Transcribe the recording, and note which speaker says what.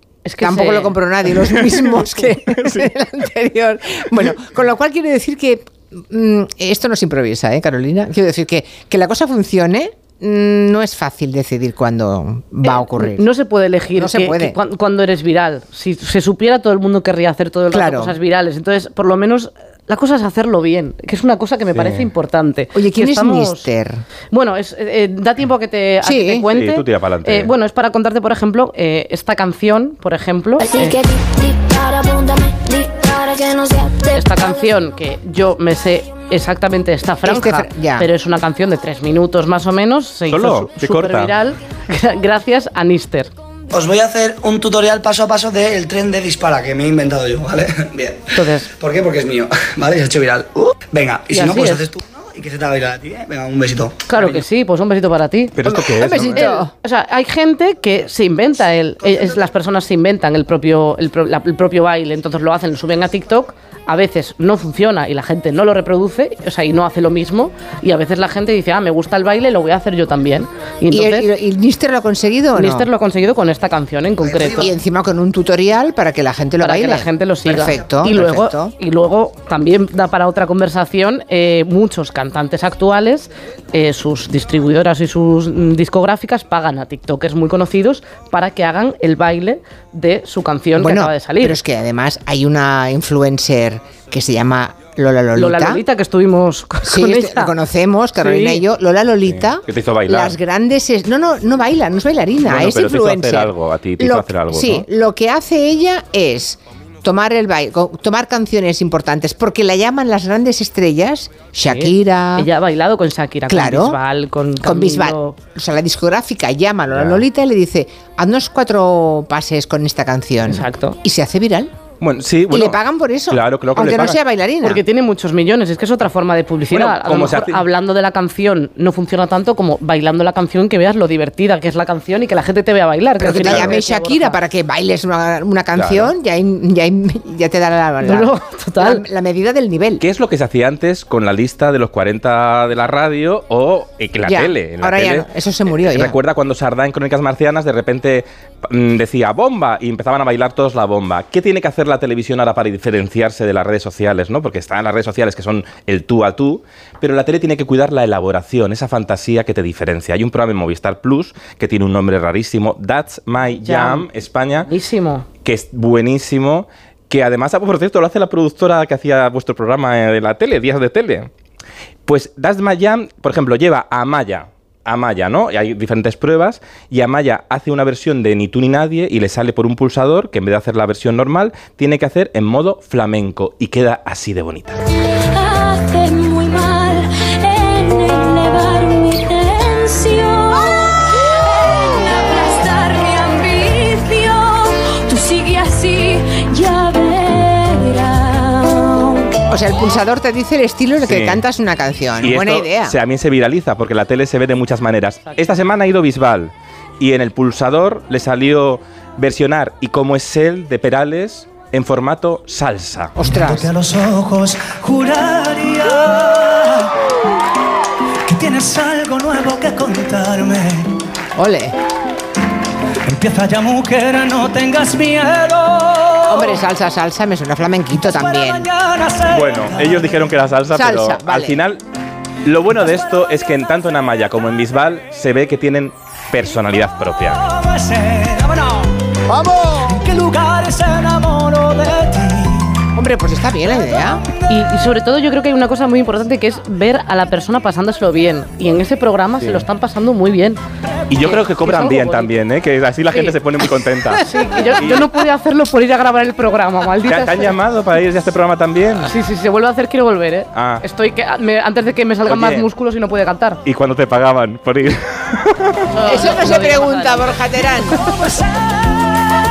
Speaker 1: Es que
Speaker 2: Tampoco
Speaker 1: se-
Speaker 2: lo compró nadie, los mismos que el anterior. Bueno, con lo cual quiero decir que mm, esto no se improvisa, ¿eh, Carolina? Quiero decir que que la cosa funcione mm, no es fácil decidir cuándo va a ocurrir.
Speaker 1: eh, No se puede elegir
Speaker 2: No se
Speaker 1: que-
Speaker 2: puede.
Speaker 1: que cuan- cuando eres viral. Si se supiera, todo el mundo querría hacer todo el rato
Speaker 2: Claro.
Speaker 1: cosas virales. Entonces, por lo menos, la cosa es hacerlo bien, que es una cosa que me parece importante.
Speaker 2: Oye,
Speaker 1: Que
Speaker 2: ¿quién es Mister?
Speaker 1: Bueno, es, eh, eh, da tiempo a que te, a
Speaker 2: Sí.
Speaker 1: que te
Speaker 2: Sí,
Speaker 1: cuente.
Speaker 3: tú tira pa'lante.
Speaker 1: Eh, bueno, es para contarte, por ejemplo, eh, esta canción, por ejemplo. eh, esta canción que yo me sé exactamente esta franja,
Speaker 2: Este fra- ya.
Speaker 1: pero es una canción de tres minutos más o menos, se
Speaker 3: Solo,
Speaker 1: hizo
Speaker 3: qué
Speaker 1: su-
Speaker 3: corta.
Speaker 1: superviral gracias a Nister.
Speaker 4: Os voy a hacer un tutorial paso a paso del tren de dispara que me he inventado yo, ¿vale? Bien.
Speaker 1: Entonces-
Speaker 4: ¿Por qué? Porque es mío, ¿vale? Se ha hecho viral. Uh, venga, y,
Speaker 1: Y
Speaker 4: si no,
Speaker 1: así
Speaker 4: pues
Speaker 1: es.
Speaker 4: haces tú uno y que se te haga viral a ti, ¿eh? Venga, un besito.
Speaker 1: Claro que sí, pues un besito para ti.
Speaker 3: ¿Pero esto qué es?
Speaker 2: besito.
Speaker 1: Eh, o sea, hay gente que se inventa el, eh, es- las personas se inventan el propio, el, pro- la- el propio baile, entonces lo hacen, lo suben a TikTok, a veces no funciona y la gente no lo reproduce, o sea, y no hace lo mismo, y a veces la gente dice, ah, me gusta el baile, lo voy a hacer yo también. Y
Speaker 2: ¿Y,
Speaker 1: entonces,
Speaker 2: y- y Nister lo ha conseguido o no?
Speaker 1: Nister lo ha conseguido con esta canción en concreto.
Speaker 2: Y encima con un tutorial para que la gente lo
Speaker 1: para
Speaker 2: baile.
Speaker 1: que la gente lo siga.
Speaker 2: Perfecto.
Speaker 1: Y luego,
Speaker 2: perfecto.
Speaker 1: Y luego también da para otra conversación eh, muchos cantantes actuales, eh, sus distribuidoras y sus mm, discográficas pagan a TikTokers muy conocidos para que hagan el baile de su canción que acaba de salir.
Speaker 2: pero es que además hay una influencer que se llama Lola Lolita.
Speaker 1: Lola Lolita que estuvimos con,
Speaker 2: Sí,
Speaker 1: con
Speaker 2: este-
Speaker 1: ella.
Speaker 2: la conocemos, Carolina
Speaker 1: Sí.
Speaker 2: y yo. Lola Lolita.
Speaker 3: Sí, que te hizo bailar.
Speaker 2: Las grandes. es- no, no, no baila, no es bailarina,
Speaker 3: Bueno,
Speaker 2: es
Speaker 3: pero te hizo
Speaker 2: influencer.
Speaker 3: hacer algo, a ti te hizo hacer algo,
Speaker 2: Sí,
Speaker 3: ¿no?
Speaker 2: lo que hace ella es tomar el baile, co- tomar canciones importantes, porque la llaman las grandes estrellas, Shakira.
Speaker 1: Ella ha bailado con Shakira,
Speaker 2: Claro.
Speaker 1: con Bisbal, con,
Speaker 2: Con Bisbal.
Speaker 1: Camilo.
Speaker 2: O sea, la discográfica llama a Lola
Speaker 3: Ya.
Speaker 2: Lolita y le dice, haznos cuatro pases con esta canción.
Speaker 1: Exacto.
Speaker 2: Y se hace viral.
Speaker 3: Bueno, sí, bueno.
Speaker 2: y le pagan por eso.
Speaker 3: Claro, claro que
Speaker 2: aunque
Speaker 3: le
Speaker 2: no
Speaker 3: pagan.
Speaker 2: sea bailarina.
Speaker 1: Porque tiene muchos millones, es que es otra forma de publicidad.
Speaker 3: Bueno,
Speaker 1: A lo
Speaker 3: como se
Speaker 1: mejor
Speaker 3: hace-
Speaker 1: hablando de la canción no funciona tanto como bailando la canción, que veas lo divertida que es la canción y que la gente te vea bailar.
Speaker 2: Pero que te llame Shakira para que bailes una, una canción, ya, in- ya, in- ya te dará la, la-
Speaker 1: No, no, total.
Speaker 2: la- la medida del nivel.
Speaker 3: ¿Qué es lo que se hacía antes con la lista de los 40 de la radio o eh, que la
Speaker 2: Ya,
Speaker 3: tele? En la
Speaker 2: ahora ya
Speaker 3: tele,
Speaker 2: no, eso se murió
Speaker 3: eh,
Speaker 2: ya.
Speaker 3: Recuerda cuando Sardá en Crónicas Marcianas de repente mm, decía bomba y empezaban a bailar todos la bomba. ¿Qué tiene que hacer la televisión ahora para diferenciarse de las redes sociales? ¿no? Porque están las redes sociales que son el tú a tú, pero la tele tiene que cuidar la elaboración, esa fantasía que te diferencia. Hay un programa en Movistar Plus que tiene un nombre rarísimo, That's My Jam,
Speaker 1: Jam.
Speaker 3: España,
Speaker 1: Buenísimo.
Speaker 3: que es buenísimo, que además, ah, por cierto, lo hace la productora que hacía vuestro programa eh, de la tele, Días de Tele. Pues Das Mayam, por ejemplo, lleva a Amaya. A Amaya, ¿no? Y hay diferentes pruebas y Amaya hace una versión de Ni tú ni nadie y le sale por un pulsador que en vez de hacer la versión normal tiene que hacer en modo flamenco y queda así de bonita.
Speaker 5: Hace muy mal en elevar mi tensión, en aplastar mi ambición. Tú sigue así, ya verás.
Speaker 2: O sea, el pulsador te dice el estilo en el que
Speaker 3: Sí.
Speaker 2: cantas una
Speaker 1: Ah,
Speaker 2: canción.
Speaker 3: Y
Speaker 2: Buena
Speaker 3: esto
Speaker 2: idea.
Speaker 3: se- también se viraliza porque la tele se ve de muchas maneras. Esta semana ha ido Bisbal y en el pulsador le salió versionar y cómo es él de Perales en formato salsa.
Speaker 2: Ostras.
Speaker 4: Mirándote a los ojos juraría que tienes algo nuevo que contarme.
Speaker 2: Ole.
Speaker 4: Empieza ya mujer, no tengas miedo.
Speaker 2: Hombre, salsa, salsa, me suena flamenquito también.
Speaker 3: Bueno, ellos dijeron que era salsa,
Speaker 2: Salsa,
Speaker 3: pero
Speaker 2: vale.
Speaker 3: al final lo bueno de esto es que en tanto en Amaya como en Bisbal se ve que tienen personalidad propia.
Speaker 4: ¡Vámonos!
Speaker 2: ¡Vamos!
Speaker 4: ¿En qué lugar se enamoró de ti?
Speaker 2: Hombre, pues está bien la idea.
Speaker 1: Y, y sobre todo yo creo que hay una cosa muy importante que es ver a la persona pasándoselo bien. Y en ese programa se lo están pasando muy bien.
Speaker 3: Y yo
Speaker 1: Que-
Speaker 3: creo que
Speaker 1: que
Speaker 3: cobran
Speaker 1: es algo
Speaker 3: bien
Speaker 1: bonito.
Speaker 3: también, ¿eh? que así la gente
Speaker 1: Sí.
Speaker 3: se pone muy contenta.
Speaker 1: Que Yo, yo no pude hacerlo por ir a grabar el programa,
Speaker 3: ¿Te,
Speaker 1: maldita
Speaker 3: te han
Speaker 1: sea.
Speaker 3: llamado para ir a este programa también?
Speaker 1: Sí, sí, si se vuelve a hacer quiero volver, ¿eh?
Speaker 3: Ah.
Speaker 1: Estoy que, me- antes de que me salgan
Speaker 3: Oye.
Speaker 1: más músculos y no puede cantar.
Speaker 3: ¿Y cuándo te pagaban por ir?
Speaker 2: Eso no se
Speaker 1: lo digo,
Speaker 2: pregunta,
Speaker 1: vale.
Speaker 2: Borja Terán.